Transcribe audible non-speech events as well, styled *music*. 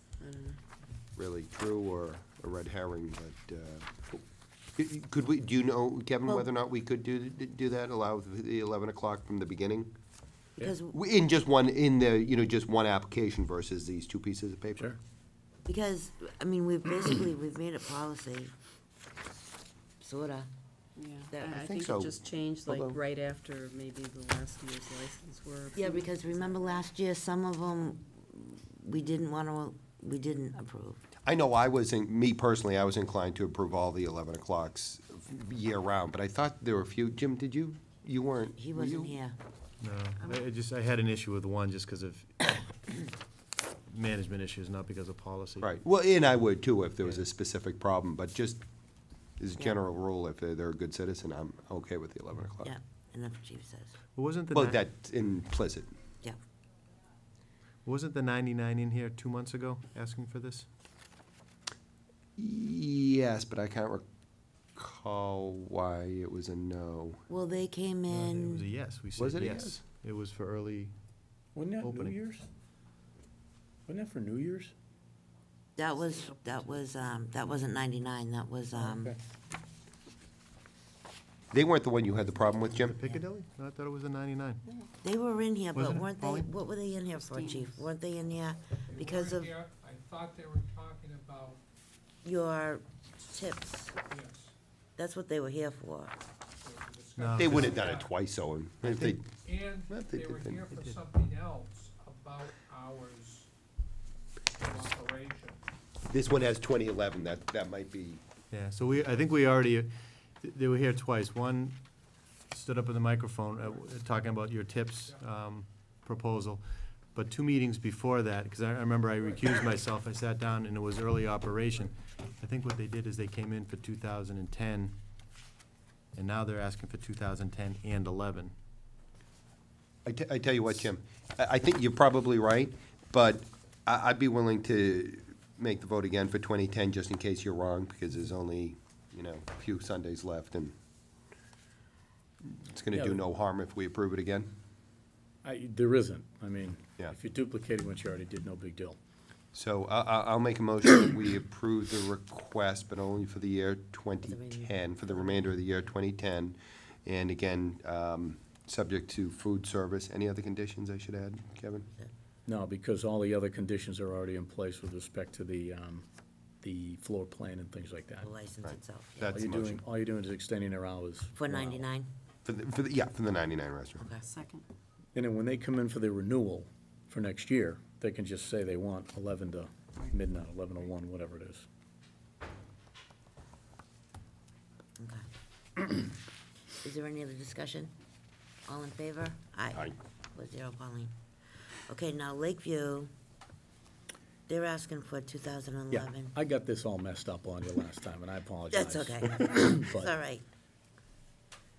really true or a red herring, but, uh, y- y- could we, do you know, Kevin, whether or not we could do, do that, allow the eleven o'clock from the beginning? Because, We- In just one, in the, you know, just one application versus these two pieces of paper? Sure. because, I mean, we've basically, we've made a policy, sorta. Yeah, That- I- I I think think so, it just changed like although- right after maybe the last year's license were. Yeah, approved. because remember last year, some of them, we didn't wanna, we didn't approve. I know I was, in- me personally, I was inclined to approve all the eleven o'clocks year-round, but I thought there were a few, Jim, did you, you weren't? He were you? wasn't here. No, I- I just, I had an issue with one just because of *coughs* management issues, not because of policy. Right, well, and I would too if there was a specific problem, but just as a general rule, if they're, they're a good citizen, I'm okay with the eleven o'clock. Yeah, and that's what Chief says. Well, Wasn't the, Well, ni- that's implicit. Yeah. wasn't the 99 in here two months ago asking for this? Yes, but I can't recall why it was a no. Well, they came Uh, It was in, a yes, we Was said it a yes? yes. It was for early, Wasn't that New Opening. Year's? Wasn't that for New Year's? that was, that was, um, that wasn't ninety-nine, that was, um, Okay. They weren't the one you had the problem with, the Jim? Piccadilly? No, I thought it was the 99. they were in here, but Wasn't it, weren't they, Pauline? what were they in here for, Chief? Weren't they in here They because weren't of here. I thought they were talking about, your tips? yes. That's what they were here for. they were discussing No, They would because- have done it twice, Owen. If they, Well, And they they did were then. here They for did. something else about hours of operation. this one has twenty eleven, that, that might be, Yeah, so we, I think we already, th- they were here twice. One stood up in the microphone uh, w- talking about your tips um, proposal, but two meetings before that, because I I remember I recused myself, I sat down and it was early operation. I think what they did is they came in for 2010, and now they're asking for 2010 and 11. I, te- I tell you what, Jim, I, I think you're probably right, but I, I'd be willing to make the vote again for twenty ten, just in case you're wrong, because there's only, you know, a few Sundays left, and it's gonna Yeah. do no harm if we approve it again. I, there isn't, I mean, Yeah. if you're duplicating what you already did, no big deal. So I, I, I'll make a motion that we approve the request, but only for the year twenty ten, for the remainder of the year twenty ten. And again, um, subject to food service. Any other conditions I should add, Kevin? No, because all the other conditions are already in place with respect to the, um, the floor plan and things like that. the license Right. itself. yeah. That's All the you're motion. doing, all you're doing is extending their hours. For one hour. ninety-nine? For the, for the, yeah, for the ninety-nine restaurant. Okay. Second. And then when they come in for the renewal for next year, they can just say they want eleven to midnight, eleven to one, whatever it is. Okay. Is there any other discussion? All in favor? Aye. Four zero, Pauline. Okay, now Lakeview, they're asking for two thousand and Yeah, eleven. I got this all messed up on you last time, and I apologize. That's *laughs* okay. It's *clears throat* But- all right.